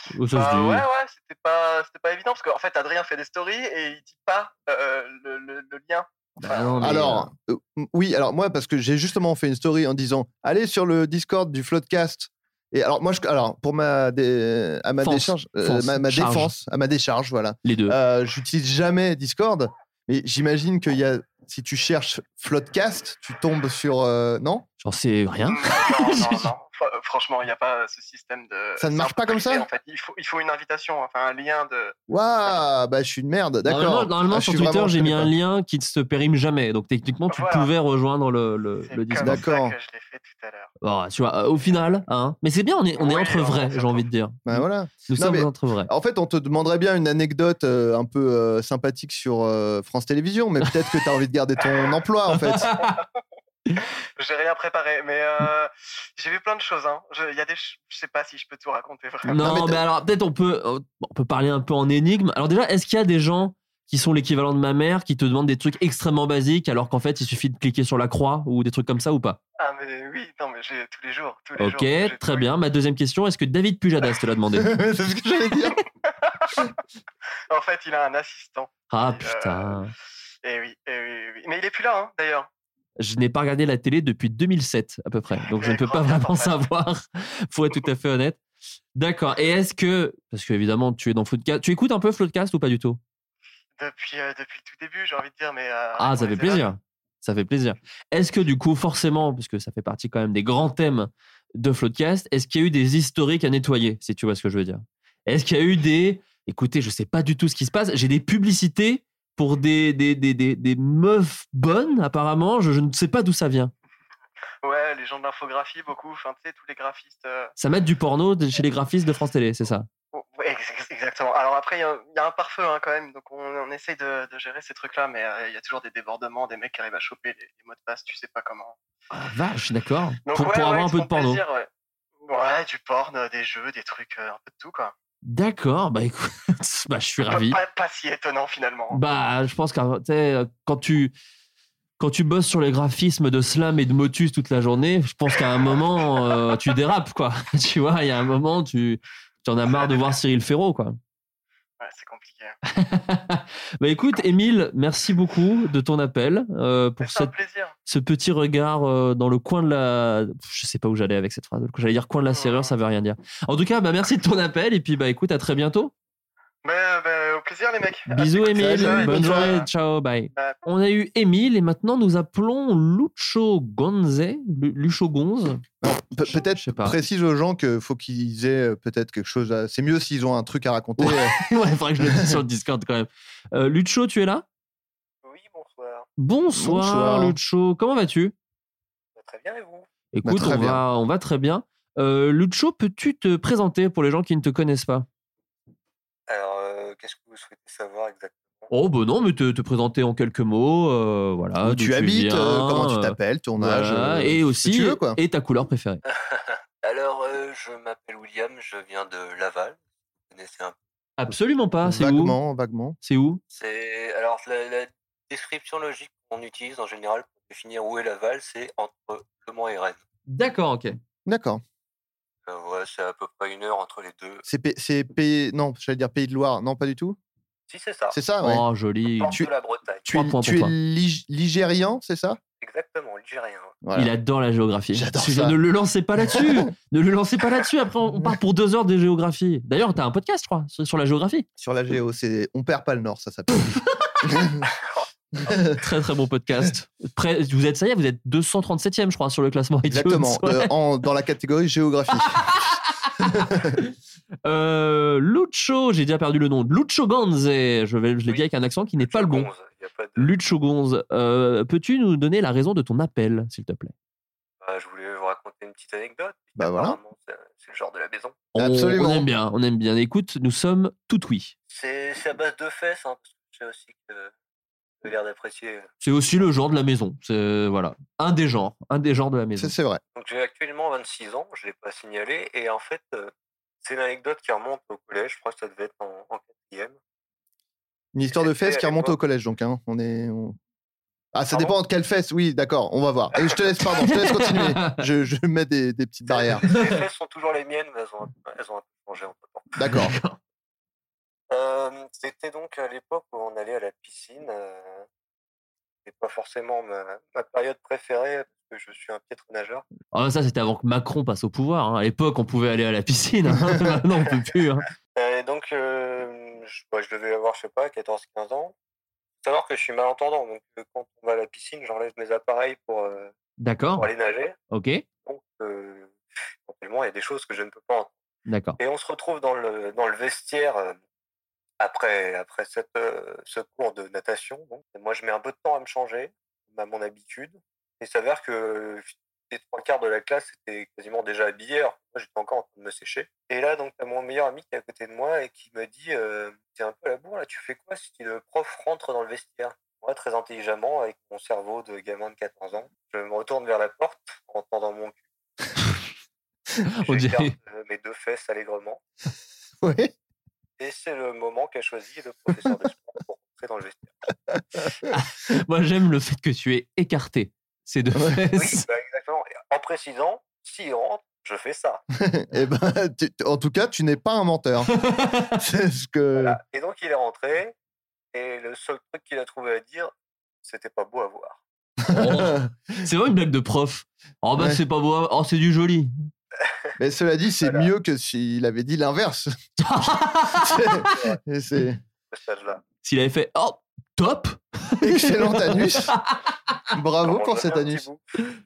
Oh, ça, Bah je dis- ouais, ouais, c'était pas, c'était pas évident parce qu'en fait, Adrien fait des stories et il dit pas euh, le, le- le lien. Bah non, mais, Alors hein. euh, oui, alors moi parce que j'ai justement fait une story en disant allez sur le Discord du Floodcast. Et alors moi je alors pour ma dé- à ma Fence. décharge euh, Fence. ma, ma Charge. Euh. défense à ma décharge voilà. les deux. Euh, J'utilise jamais Discord, mais j'imagine qu'il y a si tu cherches Floodcast, tu tombes sur. euh, non J'en sais rien. Non, non, non. Fr- Franchement, il n'y a pas ce système de. Ça ne c'est marche un peu pas comme ça privé, En fait, il faut, il faut une invitation, enfin un lien de. Waouh, bah je suis une merde, d'accord. Normalement, normalement, Ah, je sur suis Twitter, vraiment- j'ai je mis connais un lien qui ne se périme jamais. Donc techniquement, tu Voilà. pouvais rejoindre le, le, C'est le comme ça Discord. Euh, D'accord. que je l'ai fait tout à l'heure. Bon, tu vois, euh, au final, hein. Mais c'est bien, on est, on est Oui, entre on vrais, est j'ai envie de dire. pas. Bah, voilà. Nous Non, sommes mais- entre vrais. En fait, on te demanderait bien une anecdote euh, un peu euh, sympathique sur euh, France Télévisions, mais peut-être que tu as envie de garder ton emploi en fait. J'ai rien préparé, mais euh, j'ai vu plein de choses. Hein. Je, il y a des, ch- je sais pas si je peux tout raconter vraiment. Non, mais mais, alors peut-être on peut, euh, on peut parler un peu en énigme. Alors déjà, est-ce qu'il y a des gens qui sont l'équivalent de ma mère qui te demandent des trucs extrêmement basiques alors qu'en fait il suffit de cliquer sur la croix ou des trucs comme ça ou pas Ah mais oui, non mais j'ai tous les jours, tous les Ok, jours. j'ai très tout. bien. Ma deuxième question, est-ce que David Pujadas te l'a demandé C'est ce que j'allais dire. En fait, il a un assistant. Ah Et, euh, putain, Eh oui, eh oui, oui. Mais il est plus là, hein, d'ailleurs. je n'ai pas regardé la télé depuis 2007 à peu près, donc je ne peux pas vraiment savoir, faut être tout à fait honnête. D'accord, et est-ce que, parce que évidemment tu es dans Floodcast, tu écoutes un peu Floodcast ou pas du tout Depuis, euh, depuis le tout début, j'ai envie de dire, mais. euh, Ah, ça on fait était là. plaisir. Ça fait plaisir. Est-ce que du coup, forcément, puisque ça fait partie quand même des grands thèmes de Floodcast, est-ce qu'il y a eu des historiques à nettoyer, si tu vois ce que je veux dire Est-ce qu'il y a eu des... Écoutez, je sais pas du tout ce qui se passe. J'ai des publicités pour des, des, des, des, des meufs bonnes, apparemment. Je, je ne sais pas d'où ça vient. Ouais, les gens de l'infographie, beaucoup. Enfin, tu sais, tous les graphistes. euh, Ça met du porno de- chez les graphistes de France Télé, c'est ça oh, ouais, ex- ex- exactement. Alors après, il y, a- il y a un pare-feu hein, quand même, donc on, on essaye de, de gérer ces trucs-là, mais euh, il y a toujours des débordements, des mecs qui arrivent à choper les, les mots de passe, tu sais pas comment. Ah, vache, d'accord. Donc, Pour, pour ouais, ouais, avoir un ils peu de font porno. plaisir, ouais. Ouais, du porno, des jeux, des trucs, euh, un peu de tout, quoi. D'accord, bah écoute, bah, je suis Pas- ravi. Pas, pas si étonnant finalement. Bah, je pense que quand tu quand tu bosses sur les graphismes de Slam et de Motus toute la journée, je pense qu'à un moment euh, tu dérapes quoi. tu vois, il y a un moment tu tu en as marre de voir Cyril Ferraud quoi. Ouais, c'est compliqué. Bah écoute, Émile, merci beaucoup de ton appel euh, pour C'est un cette, plaisir. ce petit regard euh, dans le coin de la. Je sais pas où j'allais avec cette phrase. J'allais dire coin de la serrure, ça veut rien dire. En tout cas, bah merci de ton appel et puis bah écoute, à très bientôt. Mais, bah, au plaisir les mecs. Bisous Émile, Salut, bonne bonne journée, soirée. ciao, bye. Bah, On a eu Émile et maintenant nous appelons Lucho Gonze. Lu- Lucho Gonze. Non, pe- peut-être Je sais pas. précise aux gens que faut qu'ils aient euh, peut-être quelque chose. À... C'est mieux s'ils ont un truc à raconter. euh, Ouais. ouais, il faudrait que je le dise sur le Discord quand même. Euh, Lucho, tu es là Oui, bonsoir. Bonsoir, Bonsoir. Lucho, comment vas-tu Bah, très bien et vous Écoute, très on, bien. va, on va très bien. Euh, Lucho, peux-tu te présenter pour les gens qui ne te connaissent pas Alors, euh, qu'est-ce que vous souhaitez savoir exactement Oh, bah non, mais te, te présenter en quelques mots. euh, voilà, Où d'où tu habites, viens, euh, comment tu euh, t'appelles, ton âge, voilà, euh, ce et que aussi, tu veux, quoi. et ta couleur préférée. Alors, euh, je m'appelle William, je viens de Laval. Vous connaissez un peu. Absolument pas, c'est où Vaguement, vaguement. C'est où C'est alors la, la description logique qu'on utilise en général pour définir où est Laval, c'est entre Le Mans et Rennes. D'accord, ok. D'accord. Euh, ouais, c'est à peu près une heure entre les deux. C'est P- c'est P- non, j'allais dire Pays de Loire, non pas du tout. Si c'est ça. C'est ça. Ah Ouais. Oh, joli. Porte tu- de la Bretagne. tu trois es, points tu pour es toi. lig- ligérian, c'est ça Exactement, hein. ligérien. Voilà. Il adore la géographie. J'adore Je veux dire, ça. Ne le lancez pas là-dessus. ne le lancez pas là-dessus. Après, on on part pour deux heures de géographie. D'ailleurs, t'as un podcast, je crois, sur sur la géographie. Sur la géo, c'est on perd pas le nord, ça s'appelle. Très, très bon podcast. Près- vous êtes, ça y est, vous êtes 237e, je crois, sur le classement iTunes. Exactement. Ouais. euh, en- dans la catégorie géographie. Euh, Lucho, j'ai déjà perdu le nom. Lucho Gonze. Je, vais, je l'ai Oui. dit avec un accent qui n'est pas le bon. Gonze, y a pas de- Lucho Gonze, euh, peux-tu nous donner la raison de ton appel, s'il te plaît Bah, je voulais vous raconter une petite anecdote. Bah voilà. Apparemment, C'est c'est le genre de la maison. on, Absolument. on aime bien, on aime bien. Écoute, nous sommes tout oui. C'est c'est à base de fesses, hein, parce que je sais aussi que vous avez l'air d'apprécier. euh, C'est aussi le genre de la maison. C'est voilà, un des genres, un des genres de la maison. Ça, c'est vrai. Donc j'ai actuellement 26 ans, je ne l'ai pas signalé, et en fait, euh, c'est une anecdote qui remonte au collège, je crois que ça devait être en, en quatrième. Une histoire de C'était fesses qui à remonte l'époque. au collège, donc. hein. On est. on- Ah, ça Pardon dépend de quelle fesse. Oui, d'accord. On va voir. Et je te laisse, pardon. Je te laisse continuer. Je, je mets des, des petites barrières. Les fesses sont toujours les miennes, mais elles ont, elles ont un peu changé entre temps. D'accord. Euh, C'était donc à l'époque où on allait à la piscine. euh, C'est pas forcément ma, ma période préférée, parce que je suis un piètre nageur. Ah, ça, c'était avant que Macron passe au pouvoir. hein. À l'époque, on pouvait aller à la piscine. hein. Maintenant, on peut plus. hein. bah, Euh, Et donc, euh, je, ouais, je devais avoir, je sais pas, 14-15 ans. savoir que je suis malentendant. Donc, euh, quand on va à la piscine, j'enlève mes appareils pour, euh, D'accord. pour aller nager. Ok. Donc, euh, forcément, il y a des choses que je ne peux pas entendre. D'accord. Et on se retrouve dans le, dans le vestiaire euh, après, après cette, euh, ce cours de natation. donc. Et moi, je mets un peu de temps à me changer, comme à mon habitude. Et il s'avère que les trois quarts de la classe étaient quasiment déjà habillés. Alors que moi, j'étais encore en train de me sécher. Et là, donc, t'as mon meilleur ami qui est à côté de moi et qui me dit euh, T'es un peu à la bourre, là, tu fais quoi si le prof rentre dans le vestiaire Moi, très intelligemment, avec mon cerveau de gamin de 14 ans, je me retourne vers la porte en tendant mon cul. On J'écarte dirait- euh, mes deux fesses allègrement. Oui. Et c'est le moment qu'a choisi le professeur de sport pour rentrer dans le vestiaire. Moi, j'aime le fait que tu es écarté. C'est de Oui, bah, exactement. Et en précisant, s'il rentre, je fais ça. Eh ben, tu- tu- en tout cas, tu n'es pas un menteur. C'est ce que. Et donc, il est rentré. Et le seul truc qu'il a trouvé à dire, c'était pas beau à voir. C'est vraiment une blague de prof. Oh, bah, Ouais. c'est pas beau. à- Oh, c'est du joli. Mais cela dit, c'est mieux que s'il avait dit l'inverse. C'est- et c'est Ce stage-là. S'il avait fait Oh, top excellent anus. Bravo Comment pour donner cet un petit anus. bout.